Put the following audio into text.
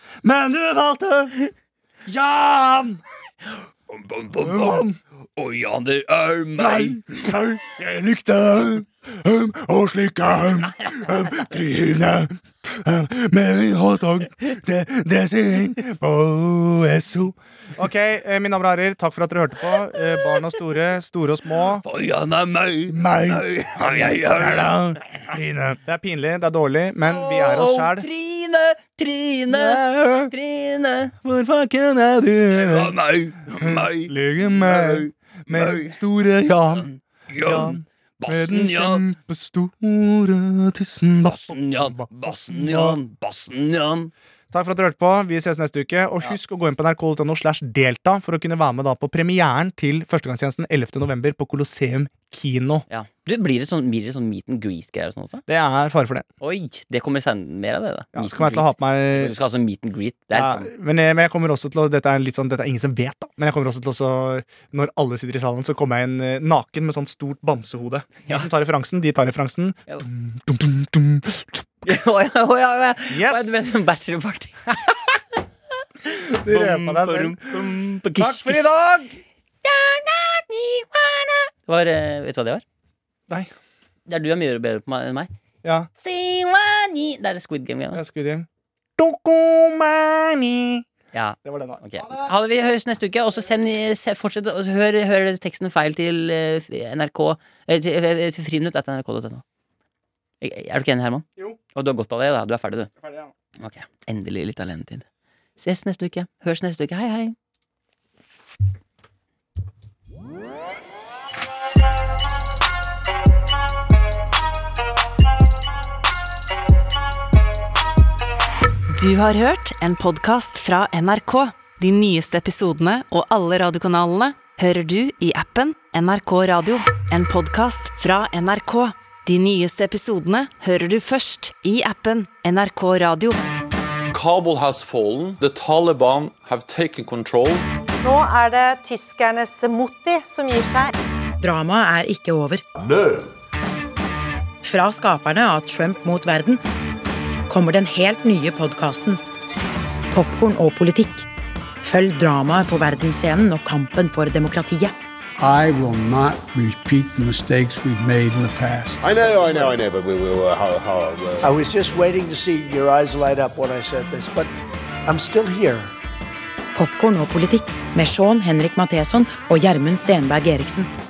Men du valgte Jan. Å ja, det er meg! Jeg likte um, å slikke um, um, trynet um, med hotdog-dressing på SO. Ok, eh, mine damer og herrer, takk for at dere hørte på. Eh, Barn og store, store og små. Å ja, det er meg! Meg. Å, jeg er det. Trine. Det er pinlig, det er dårlig, men vi er oss Å, sjæl. Trine, Trine, Trine. Hvorfor kunne du meg, ligge med med store Jan? Jan med den kjempestore tissen. Bassenian. Takk for at dere hørte på. Vi ses neste uke. Og husk å gå inn på nrk.no slash delta for å kunne være med da på premieren til Førstegangstjenesten 11. november på Colosseum kino. Ja. Du, blir det sånn, blir det sånn meet and greet-greier og sånn også? Det er fare for det. Oi, det kommer senere mer av det, da. Ja, Meet så kommer jeg and til å ha greet. på meg Du skal ha sånn meet and greet. Det er ja, litt sånn men, jeg, men jeg kommer også til å Dette er litt sånn Dette er ingen som vet, da. Men jeg kommer også til å så, Når alle sitter i salen, så kommer jeg inn eh, naken med sånn stort bamsehode. De som tar referansen, de tar referansen. Ja. Dum, dum, dum, dum. Å ja, å ja, å ja. Yes! Å, Du mener en bachelorparty? Du røpa deg selv. Takk for i dag! Det var, eh, vet du hva det var? Nei. Det er du er mye bedre på meg enn meg. Ja, Siwani. Det er Squid Game-greiene. jeg skulle inn. Dokumani. Ja. Det var det, da. Ok. Ha det, vi høres neste uke. Og så send, se- fortsett å hør, hør teksten feil til eh, NRK eh, Til, eh, til friminutt etter nrk.no. Er Eh, er du ikke enig, Herman? Jo. Og du har godt av det, da. Du er ferdig, du. Ferdig, ja. Ok. Endelig litt alenetid. Ses neste uke. Høres neste uke. Hei, hei. Du Du har hørt en podkast fra NRK. De nyeste episodene og alle radiokanalene hører du i appen NRK Radio. En podkast fra NRK. De nyeste episodene hører du først i appen NRK Radio. Kabul has fallen. The Taliban have taken control. Nå er det tyskernes Motti som gir seg. Dramaet er ikke over. Fra skaperne av Trump mot verden kommer den helt nye podkasten Popkorn og politikk. Følg dramaet på verdensscenen og kampen for demokratiet. I will not repeat the mistakes we've made in the past. I know, I know, I know, but we, we were how, how uh, I was just waiting to see your eyes light up when I said this, but I'm still here. Popkorn og politikk med Sean Henrik Matheson og Gjermund Stenberg Eriksen.